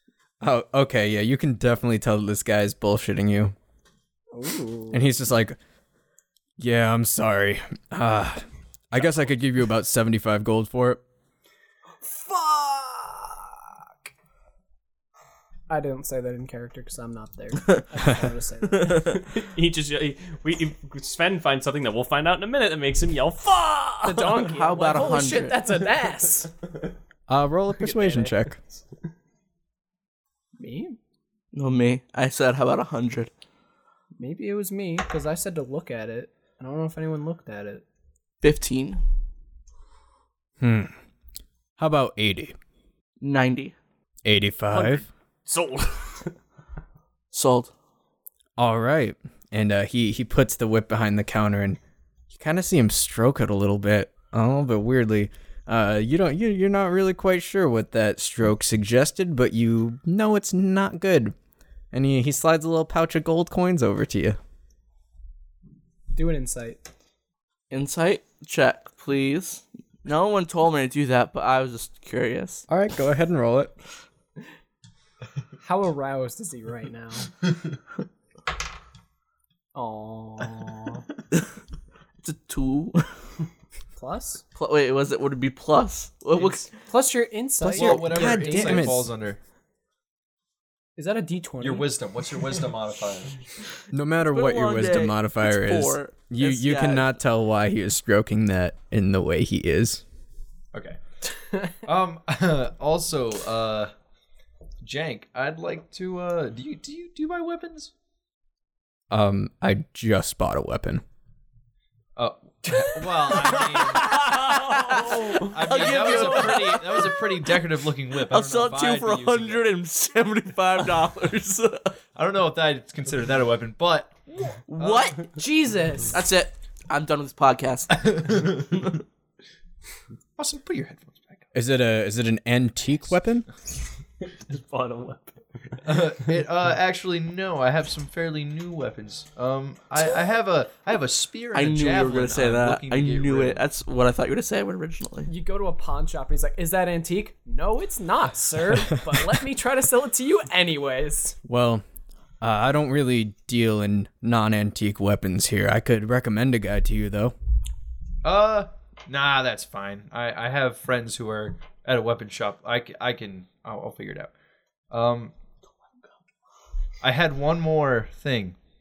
Oh, okay, yeah, you can definitely tell this guy's bullshitting you. And he's just like, "Yeah, I'm sorry. Uh, I guess I could give you about seventy-five gold for it." Fuck. I didn't say that in character because I'm not there. I just wanted to say that. He just he, we if Sven finds something that we'll find out in a minute that makes him yell "fuck." The donkey. How I'm like, about a Holy shit, hundred?" that's an ass. Uh, roll a persuasion check. me? No me. I said how about a hundred? Maybe it was me because I said to look at it. I don't know if anyone looked at it. Fifteen. Hmm. How about eighty? Ninety. Eighty-five. Sold. Sold. All right. And uh, he he puts the whip behind the counter, and you kind of see him stroke it a little bit, a little bit weirdly. Uh, you don't you you're not really quite sure what that stroke suggested, but you know it's not good. And he he slides a little pouch of gold coins over to you. Do an insight. Insight check, please. No one told me to do that, but I was just curious. All right, go ahead and roll it. How aroused is he right now? Aww. It's a two. Plus? Pl- wait, was it? Would it be plus? What, what, Plus your insight. Plus well, your- whatever God damn insight it. falls under. is that a D20? Your wisdom. What's your wisdom modifier? No matter been a what your long wisdom day. modifier It's is, four. you It's- you yeah. cannot tell why he is stroking that in the way he is. Okay. Um. also, uh, Jank, I'd like to. Uh, do you do you do you buy weapons? Um, I just bought a weapon. Oh, well, I mean, I mean that was a pretty that was a pretty decorative looking whip. I I'll don't sell know it if to you I'd for be using it. hundred and seventy-five dollars. I don't know if I'd consider that a weapon, but what? Jesus. That's it. I'm done with this podcast. Austin, put your headphones back. Is it a is it an antique weapon? Bought a weapon. It, uh, actually, no. I have some fairly new weapons. Um, I, I have a I have a spear. And I a knew you were javelin gonna say I'm that. looking to I get knew rid it. of. That's what I thought you were gonna say originally. You go to a pawn shop and he's like, "Is that antique?" No, it's not, sir. but let me try to sell it to you anyways. Well, uh, I don't really deal in non-antique weapons here. I could recommend a guy to you though. Uh, nah, that's fine. I, I have friends who are at a weapon shop. I, c- I can, I'll, I'll figure it out. Um, I had one more thing.